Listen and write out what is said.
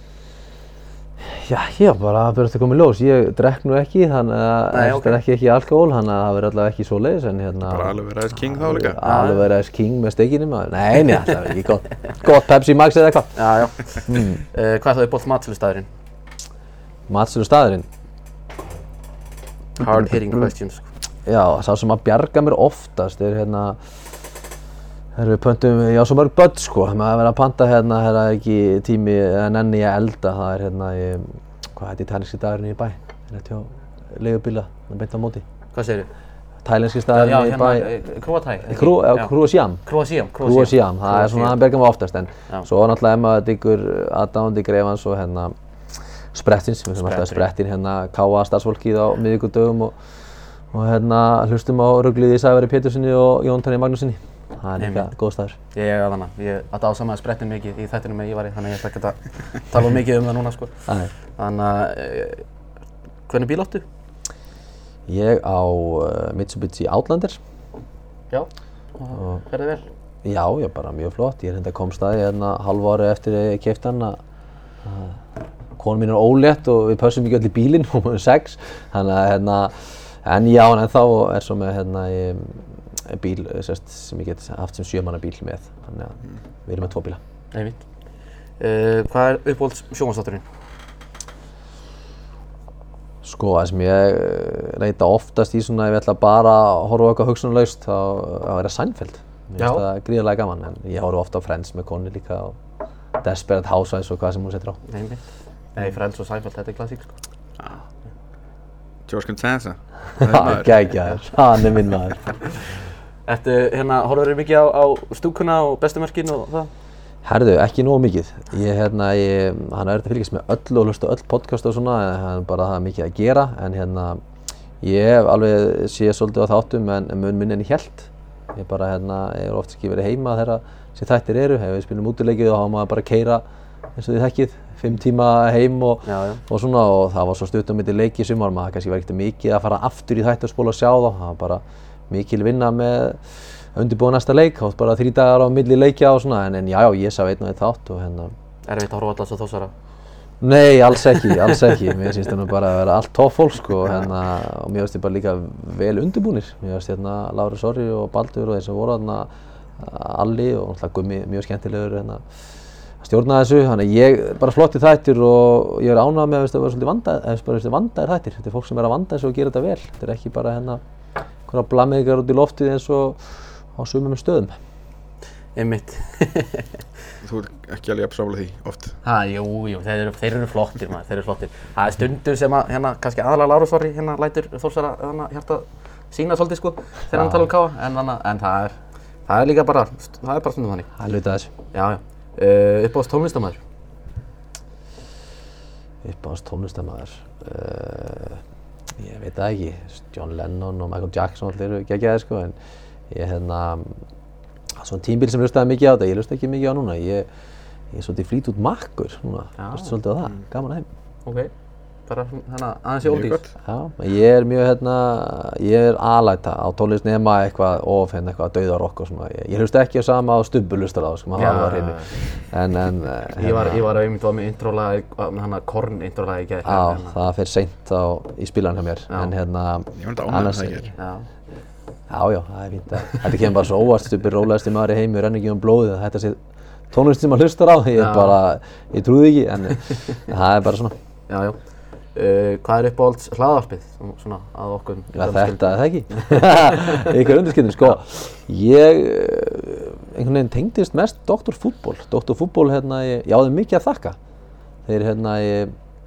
Já, já, bara það byrjast að koma í ljós. Ég drekk nú ekki, þannig að Nei, ég ok. drekk ekki alkohól, þannig að það verður allavega ekki svo leiðis, en hérna... Bara alveg verið aðeins king þá líka Alveg verið aðeins king með steikinu maður. Nei, nei, það er ekki gott. Gott Pepsi Max eða eitthvað. Já, já. Uh, hvað er það uppáhalds matsölustæðurinn? Matsölu staðurinn. Hard hitting questions. Já, sá sem að bjarga mér oftast er hérna Við pöntum, já svo mörg börn sko, maður verið að panta hérna, hérna er ekki tími eða nenni ég elda, það er hérna, ég, hvað heitir tælenski dagurinn í bæ, hérna hjá leigubíla, það er beint á móti. Hvað segir þið? Tælenski Já, staðurinn í hérna, bæ, eh, Króatæ. ekki? Krú, já, Já. Krúasjám, Króasíam. Krúasjám, það er svona, það bergar mig oftast, en Já. svo er náttúrulega Emma Diggur, aðdáandi greifans og hérna Sprettins, við finnum alltaf. Sprettin hérna, káa starfsfólkið á og, hérna hlustum á ruggliði Sævari Pétursinni og Jón Tanni Magnúsinni. Það er líka góð staður. Ég er þannig, ég að dásamaði sprettin mikið í þættinum með Ívari, þannig að ég ætla ekki að tala mikið um það núna, sko. Æ. Þannig að, uh, hvernig bíl áttu? Ég á uh, Mitsubishi Outlander. Já. Og ferði vel? Já, er bara mjög flott. Ég er hérna komst að hérna halvu ári eftir að ég keypti hann að að konu mín er ólétt og við pössum ekki öll í bílinn, hún er sex. Þannig að hérna, en já, en þá er svo með hérna ég, bíl sérst, sem ég get haft sem sjömanna bíl með. Þannig að við erum með tvo bíla. Nei, mitt. Uh, hvað er uppáhalds sjónvarsdátturinn? Sko, það sem ég eh, reyta oftast í svona ef ég ætla bara að horfa eitthvað hugsunarlaust þá að vera Seinfeld. Mér finnst það gríðarlega gaman en ég horfa ofta á Friends með konu líka og Desperate Housewives og hvað sem hún setur á. Nei, mitt. Nei, Friends og Seinfeld, þetta er klassík, sko. George Constanza Gægjaður, hann er minn maður. Ertu, hérna, horfður mikið á, á stúkuna og bestumörkin og það? Herðu, ekki nógu mikið. Ég, hérna, ég, hann er þetta fylgjast með öllu og hlusta öll podcast og svona, en hann bara það er mikið að gera, en hérna, ég hef alveg séð svolítið á þáttum, en mun minni en ég held. Ég bara, hérna, ég er oft ekki verið heima þegar sem þættir eru, ef við spilum útileikið þá hafa maður bara að keira, eins og þið þekkið, fimm tíma heim og, Já, já. og svona, og það var svo stutt á milli leiki í sumar, maður kannski var ekkert mikið að fara aftur í þætti og spóla og sjá þá, það var bara mikil vinna með að undirbúa næsta leik, þá bara þrý dagar á milli leikja og svona, en, en já, já, ég sá einn og einn þátt og hérna, Erfitt að horfa alltaf svo þósara. nei, alls ekki, alls ekki, mér finnst það nú bara að vera allt topp fólk, sko, hérna, og mér finnst þið bara líka vel undirbúnir, mér finnst hérna Lári Sorri og Baldur og þeir sem voru hérna, Alli og náttúrulega Gummi, mjög skemmtilegur, hérna, að stjórna þessu, þannig ég bara flotti þættir og ég er ánægð með að það vera svolítið vandaðir þættir, þetta er fólk sem er að vanda þessu og gera þetta vel, þetta er ekki bara hérna, einhverja blammiðingar út í loftið eins og á sumum stöðum. Einmitt. Þú ert ekki alveg að sála því oft Ha, jú, jú, þeir eru, þeir eru flottir maður, þeir eru flottir. Það er stundum sem að, hérna, kannski aðalega Láru Sorri, hérna, lætur Þórsara, hérna, hjarta sína svolítið, sko, þegar hann tala um káa, en, hana, en það er, það er líka bara, það er bara stundum þannig. Það er hluta þessu. Já, já. Uh, uppáðast tónlistamæður? uppáðast tónlistamæður uh, ég veit það ekki John Lennon og Michael Jackson allir eru geggjaðir sko en ég hérna það er svona tímbil sem hlustaði mikið á þetta ég hlusta ekki mikið á núna ég, ég er svolítið flýt út makkur núna Já. hlusta svolítið á það, gaman að þeim Ok. Bara, hérna, aðeins í. Já, ég er mjög hérna, ég er alæta á tónlist nema eitthvað of hérna eitthvað dauða rock og svona, ég, ég hlusta ekki á sama á stubbu hlustar á, sko, maður hafa það á hreinu. En, en, eh, Ég var, ég var einmitt var með introlag, með hana Korn introlag í gæð. Já, það fer seint á, í spilan hjá mér, Já. en hérna, Ég var þetta ánægð með það í gær. Já. Já, já, það er fínt að þetta kemur bara svo óvart stupir rólegasti maður í heimi og renn ekki um blóðið þetta sé tónlist sem maður hlustar á, ég Já. bara, ég trúði ekki, en það er bara svona, Já, já. Uh, hvað er uppáhalds hlaðarpið, svona, að okkur? ja, þetta er það ekki, ykkur undirskynning, sko, ég eh, einhvern veginn tengdist mest Dr. Fútból, Dr. Fútból, hérna, ég, ég á þeim mikið að þakka, þeir, hérna, ég,